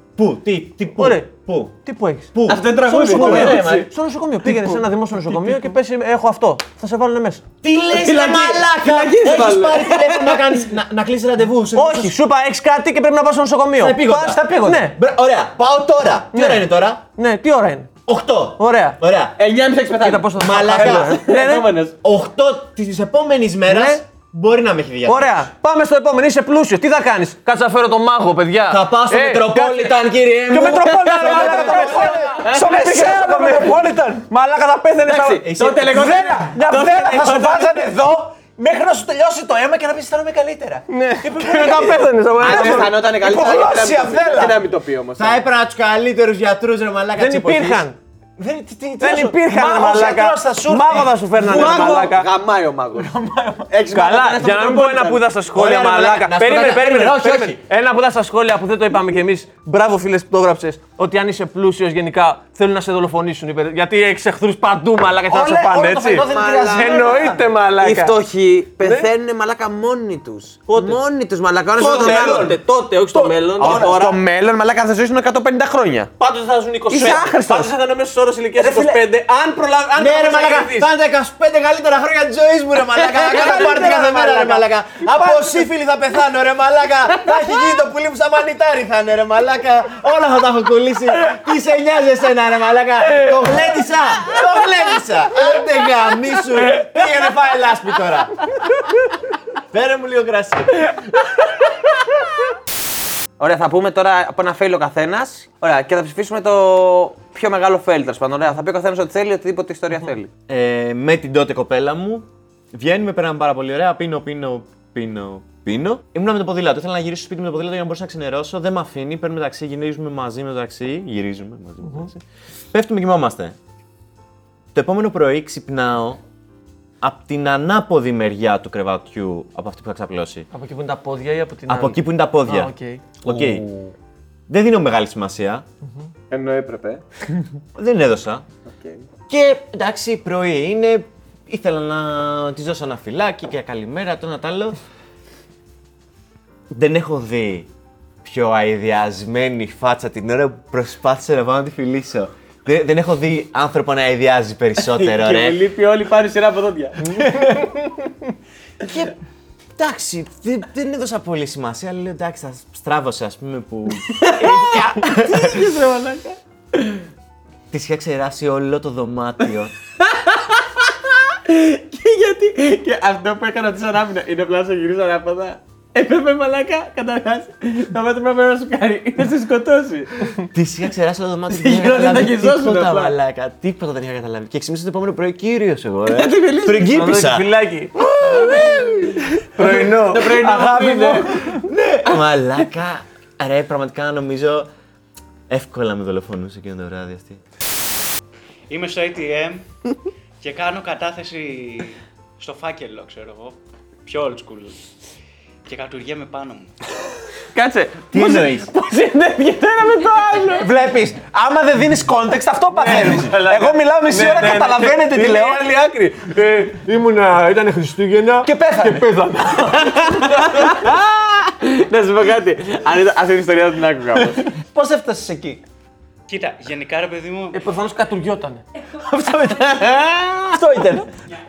Πού, τι, τι, πού, Ωραία. πού, Τι που έχει. πού. Αυτό είναι τραγούδι. Στο νοσοκομείο, ναι, ρε, μα- Στο νοσοκομείο. Πήγαινε σε ένα δημόσιο νοσοκομείο και πέσει, έχω αυτό. Θα σε βάλουν μέσα. Τι λες ρε Φυλακή. μαλάκα. Φυλακή σε Έχεις βάλω. πάρει τηλέφωνο να κάνεις, να- να κλείσεις ραντεβού. σε- Όχι, σου είπα, έχει κάτι και πρέπει να πα στο νοσοκομείο. Στα επίγοντα. Πας στα επίγοντα. Ναι. Μπρα- Ωραία, πάω τώρα. Τι Ναι. ώρα είναι τώρα, ναι, τι ώρα είναι. 8. Ωραία. Ωραία. 9,5 6 πετάει. Κοίτα πώς το ε. Μαλάκα. Ναι, ναι. Επόμενος. 8 τη επόμενη μέρα Ναι. μπορεί να με έχει διαβάσει. Ωραία. Πάμε στο επόμενο. Είσαι πλούσιο. Τι θα κάνει. Κάτσε να φέρω τον μάγο, παιδιά. Θα πάω στο Ε, Μετροπόλιταν, κύριε Και μου. ο Μετροπόλιταν, ρε μαλάκα, το Μετροπόλιταν. Στο μεσαίο το Μετροπόλιταν. Μαλάκα θα πέθανε. εσύ- Τότε λεγόταν. Βέρα, μια βέρα θα σου βάζανε εδώ μέχρι να σου τελειώσει το αίμα και να πει αισθάνομαι καλύτερα. Ναι. Και μετά πέθανε. Αν αισθανόταν καλύτερα. γιατί να μην- Υποχρώσια, βέλα. γιατί να μην το πει όμω. Θα έπαιρνα του καλύτερου γιατρού, ρε μαλάκα. Δεν της εποχής. υπήρχαν. Δεν, τι, τι, τι να Δεν σου- υπήρχαν ρε Μάγος μαλάκα. γιατρός θα σου έρθει. Μάγο θα σου φέρνανε ρε μαλάκα. Γαμάει ο μάγο. Καλά, για να μην πω ένα που είδα στα σχόλια, Ωραία, ρε, μαλάκα. μαλάκα. Να σου πω Περίμενε, κάτι. περίμενε. Όχι, όχι. περίμενε. Ένα που είδα στα σχόλια που δεν το είπαμε κι εμεί. Μπράβο, φίλε που το έγραψε. Ότι αν είσαι πλούσιο, γενικά θέλουν να σε δολοφονήσουν. οι περι- Γιατί έχει εχθρού παντού, μαλάκα, και θα Όλε- σου πάνε όλο το έτσι. φαγητό δεν επηρεάζει. Εννοείται, μαλάκα. Οι φτωχοί πεθαίνουν μαλάκα μόνοι του. Μόνοι του μαλάκα. Όλα Τότε. τότε, τότε, όχι στο μέλλον. Τώρα. Τώρα. Στο μέλλον μαλάκα θα ζήσουν 150 χρόνια. Πάντω θα ζουν 25. Είσαι άχρηστος. Πάντω θα ήταν μέσο όρο ηλικία 25. Αν προλάβει. Αν Ναι, ρε προλάβεις να μαλάκα. γεννηθείς. Θα είναι τα 25 καλύτερα χρόνια τη ζωή μου, ρε μαλάκα. Θα κάνω πάρτι κάθε μέρα, ρε μαλάκα. Από σύφυλλη θα πεθάνω, ρε μαλάκα. Θα έχει γίνει το πουλί μου σαν μανιτάρι θα είναι, ρε μαλάκα. Όλα θα τα έχω κολλήσει. Τι σε νοιάζει εσένα, ρε μαλάκα. Το γλέντισα. Το γλέντισα. Άντε γαμίσου. Πήγαινε φάει λάσπη τώρα. Φέρε μου λίγο κρασί. Ωραία, θα πούμε τώρα από ένα fail ο καθένα. Ωραία, και θα ψηφίσουμε το πιο μεγάλο fail. τέλος πάντων. Ωραία, θα πει ο καθένα ό,τι θέλει, οτιδήποτε ιστορία θέλει. ε, με την τότε κοπέλα μου. Βγαίνουμε, περνάμε πάρα πολύ ωραία. Πίνω, πίνω, πίνω, πίνω. Ήμουνα με το ποδήλατο. Ήθελα να γυρίσω σπίτι με το ποδήλατο για να μπορούσα να ξενερώσω. Δεν με αφήνει. Παίρνουμε ταξί, γυρίζουμε μαζί με το ταξί. Γυρίζουμε μαζί με το ταξί. Πέφτουμε, κοιμόμαστε. Το επόμενο πρωί ξυπνάω από την ανάποδη μεριά του κρεβατιού από αυτή που θα ξαπλώσει. Από εκεί που είναι τα πόδια ή από την. Από άλλη. εκεί που είναι τα πόδια. Α, οκ. Οκ. Δεν δίνω μεγάλη σημασία. Ενώ έπρεπε. Δεν έδωσα. Και εντάξει, πρωί είναι. Ήθελα να τη δώσω ένα φυλάκι και καλημέρα, το ένα τ' άλλο. Δεν έχω δει πιο αειδιασμένη φάτσα την ώρα που προσπάθησα να πάω να τη φιλήσω. Δεν, δεν έχω δει άνθρωπο να αειδιάζει περισσότερο, ρε. λείπει όλοι πάρει σειρά από δόντια. και εντάξει, δεν, δεν έδωσα πολύ σημασία, αλλά λέω εντάξει, θα στράβωσε, α πούμε, που. Τι είχα ξεράσει όλο το δωμάτιο. Γιατί και αυτό που έκανα τη ανάμεινα είναι απλά σε γυρίζω ανάποδα. Έπρεπε ε, μαλάκα, καταρχά. Το μέτρο πρέπει να σου κάνει. Είναι σε σκοτώσει. Τη είχα ξεράσει όλο το μάτι δεν Στην είχα κοινότητα καταλάβει και ζώσουν τίποτα, απλά. μαλάκα. Τίποτα δεν είχα καταλάβει. Και ξύπνησα το επόμενο πρωί, κύριο εγώ. Ε. μιλήσεις. Πριγκίπισσα. Φυλάκι. Πρωινό. Το πρωινό αγάπη μου. Μαλάκα. Ρε, πραγματικά νομίζω εύκολα με δολοφονούσε εκείνο το βράδυ αυτή. Είμαι στο ATM και κάνω κατάθεση στο φάκελο, ξέρω εγώ. Πιο old school. Και κατουργέμαι πάνω μου. Κάτσε. Τι εννοεί. Βλέπει, άμα δεν δίνει context, αυτό παθαίνει. Ναι, Εγώ μιλάω μισή ώρα, καταλαβαίνετε τι λέω. Είναι η άλλη άκρη. Ε, ήμουνα, ήταν Χριστούγεννα Και πέθανε. Να σου πω κάτι. Αν ήταν- Αυτή την ιστορία δεν την άκουγα. όμως. Πώ έφτασε εκεί. Κοίτα, γενικά ρε παιδί μου, Ε, Προφανώ κατουργιότανε. Αυτό ήταν.